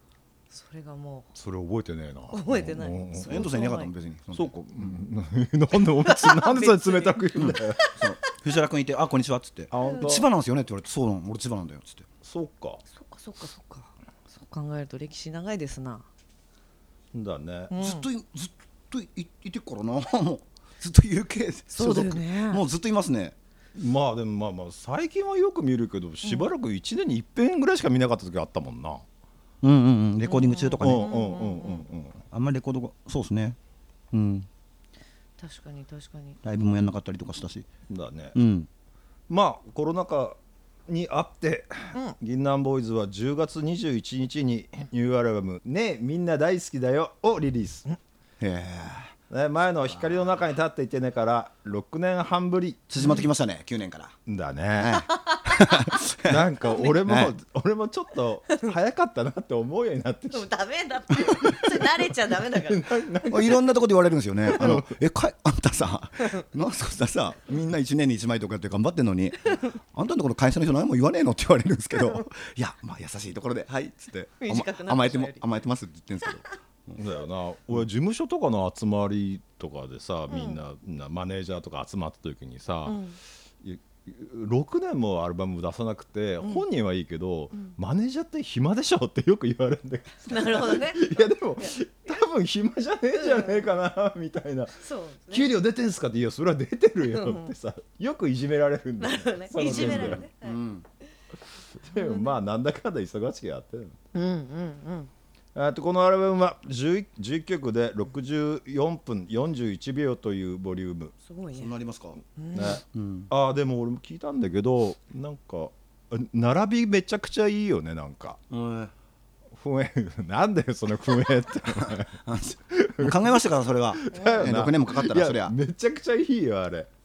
それがもそれ覚えてねえな覚えてないうんうんうんそ遠藤さんいなかったもん別にそうか、うん、なんで お前つなんでそれ冷たく言うんだよその藤原君いて「あこんにちは」っつってあ本「千葉なんですよね」って言われて「そうなの俺千葉なんだよ」っつってそうかうそっかそっかそっかそう考えると歴史長いですなだね、ずっといずっといいいてっからなもうずっと UK そ所うだ属よねもうずっといますねまあでもまあまあ最近はよく見るけどしばらく1年に一遍ぐらいしか見なかった時あったもんな、うんうんうんレコーディング中とかうん、ね、うんうんうんうんあんまりレコードがそうですねうん確かに確かにライブもやんなかったりとかしたしだね、うんまあコロナ禍にあって、銀杏ボーイズは10月21日にニューアルバム「ねえみんな大好きだよ」をリリース、へえね、前の光の中に立っていてねから6年半ぶり縮まってきましたね9年からだね なんか俺も、はい俺もちょっと早かったなって思うようになってきでたもダメだってそれ慣れちゃダメだから あいろんなとこで言われるんですよね。あのえかいあんたさ、 なんすかささ、みんな1年に1枚とかやって頑張ってんの に、あんたのところ会社の人何も言わねえのって言われるんですけ ど、いや、まあ優しいところで、はいっつって、甘短くなった甘えてもより甘えてますって言ってるんですけだよな俺事務所とかの集まりとかでさみんな,、なマネージャーとか集まった時にさ、い6年もアルバム出さなくて、本人はいいけど、マネージャーって暇でしょってよく言われる んだけなるほどねどいやでも多分暇じゃねえじゃねえかな、みたいな。そうですね給料出てんすかっていやそれは出てるよってさ、よくいじめられるんだなよるほどねそのい点じめられるでね、ど、うん、でもまあなんだかんだ忙しくやってるうんうんえっとこのアルバムは 11, 11曲で64分41秒というボリューム、すごいそうねなりますか。ねうん、ああでも俺も聞いたんだけどなんかあ並びめちゃくちゃいいよねなんかうん、不え なんだよその不えって もう 考えましたからそれは。だよねな6年もかかったいらやそりゃ、めちゃくちゃいいよあれ